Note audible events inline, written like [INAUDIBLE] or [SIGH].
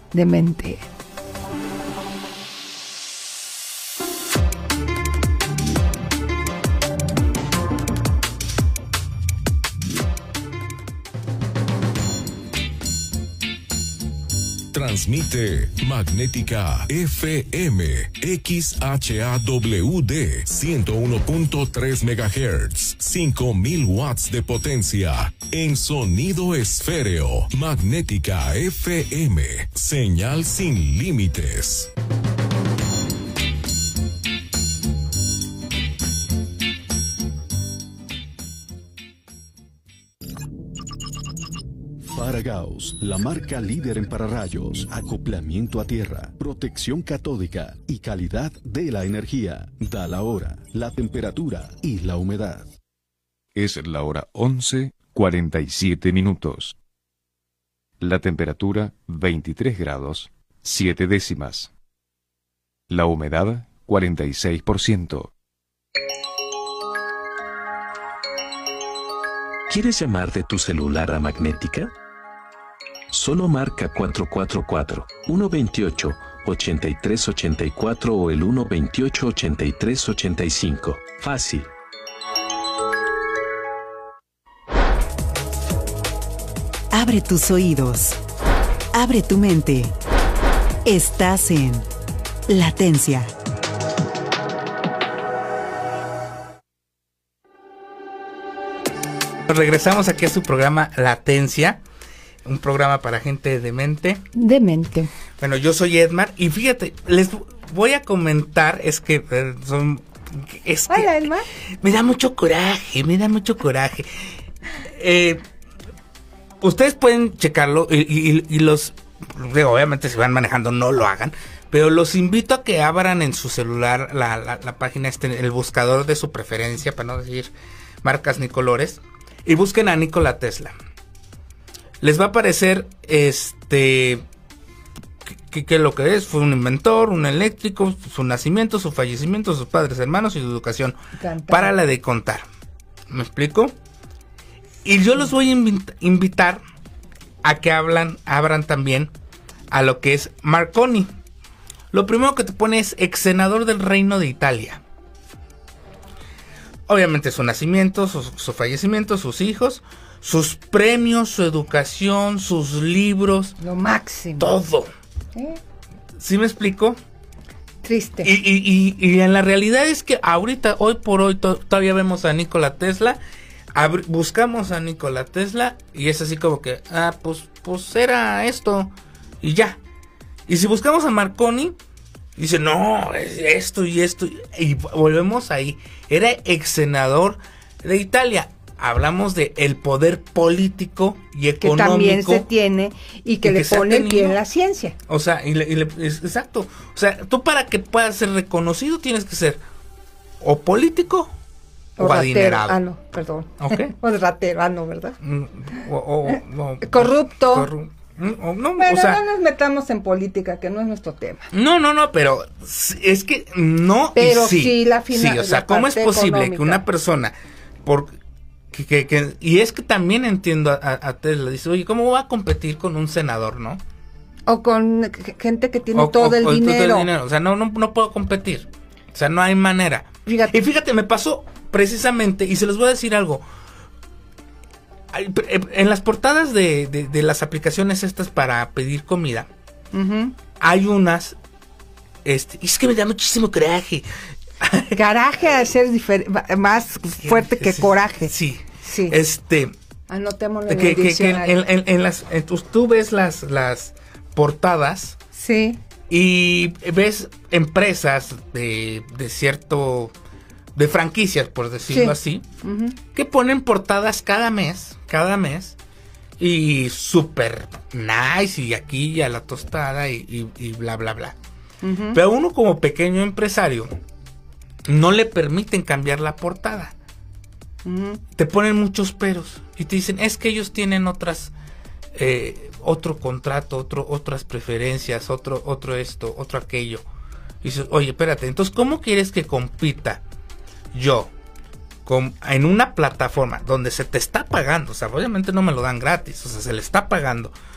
Demente. Transmite Magnética FM XHAWD 101.3 MHz 5000 watts de potencia en sonido esféreo. Magnética FM señal sin límites. Paragaus, la marca líder en pararrayos, acoplamiento a tierra, protección catódica y calidad de la energía. Da la hora, la temperatura y la humedad. Es la hora 11, 47 minutos. La temperatura 23 grados, 7 décimas. La humedad 46%. ¿Quieres llamar de tu celular a Magnética? Solo marca 444-128-8384 o el 128-8385. Fácil. Abre tus oídos. Abre tu mente. Estás en latencia. Regresamos aquí a su programa Latencia un programa para gente demente. Demente. Bueno, yo soy Edmar y fíjate, les voy a comentar, es que eh, son... Es que Hola, Edmar. me da mucho coraje, me da mucho coraje. Eh, ustedes pueden checarlo y, y- y los, digo, obviamente si van manejando no lo hagan, pero los invito a que abran en su celular la, la- la página, este, el buscador de su preferencia, para no decir marcas ni colores, y busquen a Nikola Tesla. Les va a aparecer este que, que lo que es fue un inventor, un eléctrico, su nacimiento, su fallecimiento, sus padres, hermanos y su educación. Cantar. Para la de contar. ¿Me explico? Y yo los voy a invi- invitar a que hablan, abran también a lo que es Marconi. Lo primero que te pone es ex senador del Reino de Italia. Obviamente su nacimiento, su, su fallecimiento, sus hijos, sus premios, su educación, sus libros, Lo máximo. todo. ¿Eh? ¿Sí me explico? Triste. Y, y- y- y en la realidad es que ahorita, hoy por hoy, to- todavía vemos a Nikola Tesla, buscamos a Nikola Tesla y es así como que, ah, pues, pues era esto y ya. Y si buscamos a Marconi, dice, no, es esto y esto, y volvemos ahí. Era ex senador de Italia. Hablamos de el poder político y que económico. también se tiene y que y le que pone el pie en la ciencia. O sea, y le- y le- es- exacto. O sea, tú para que puedas ser reconocido tienes que ser o político o, ratero. adinerado. Ah, no, perdón. Ok. [LAUGHS] o ratero, ah, no, ¿verdad? Mm, O, o- Corrupto. corru- mm, no, Bueno, o sea, no nos metamos en política, que no es nuestro tema. no, no, no, pero es que no. y Pero sí, sí la fina- Sí, o sea, ¿cómo es posible que una persona por que, que- que- y es que también entiendo a, a- Tesla dice, oye, ¿cómo va a competir con un senador, no? O con gente que tiene O- todo, o- el o dinero. O sea, no, no, no puedo competir. O sea, no hay manera. Fíjate. Y fíjate, me pasó precisamente, y se los voy a decir algo. Eh, En las portadas de, de- de las aplicaciones estas para pedir comida, hay unas. Este, y es que me da muchísimo coraje. [LAUGHS] Coraje a ser más fuerte que Sí, coraje. Sí. Sí. Este. Anotémoslo en Que, el que- en, en- en las. en tus- tú ves las, las portadas. Sí. Y ves empresas de, de cierto. de franquicias, por decirlo así, que ponen portadas cada mes, cada mes, y súper nice, y aquí y a la tostada, y, y- y bla, bla, bla. Pero uno como pequeño empresario, no le permiten cambiar la portada. Te ponen muchos peros y te dicen, es que ellos tienen otras, eh, otro contrato, otro, otras preferencias, otro, otro esto, otro aquello. Y dices, oye, espérate, entonces, ¿cómo quieres que compita yo con, en una plataforma donde se te está pagando? O sea, obviamente no me lo dan gratis, o sea, se le está pagando.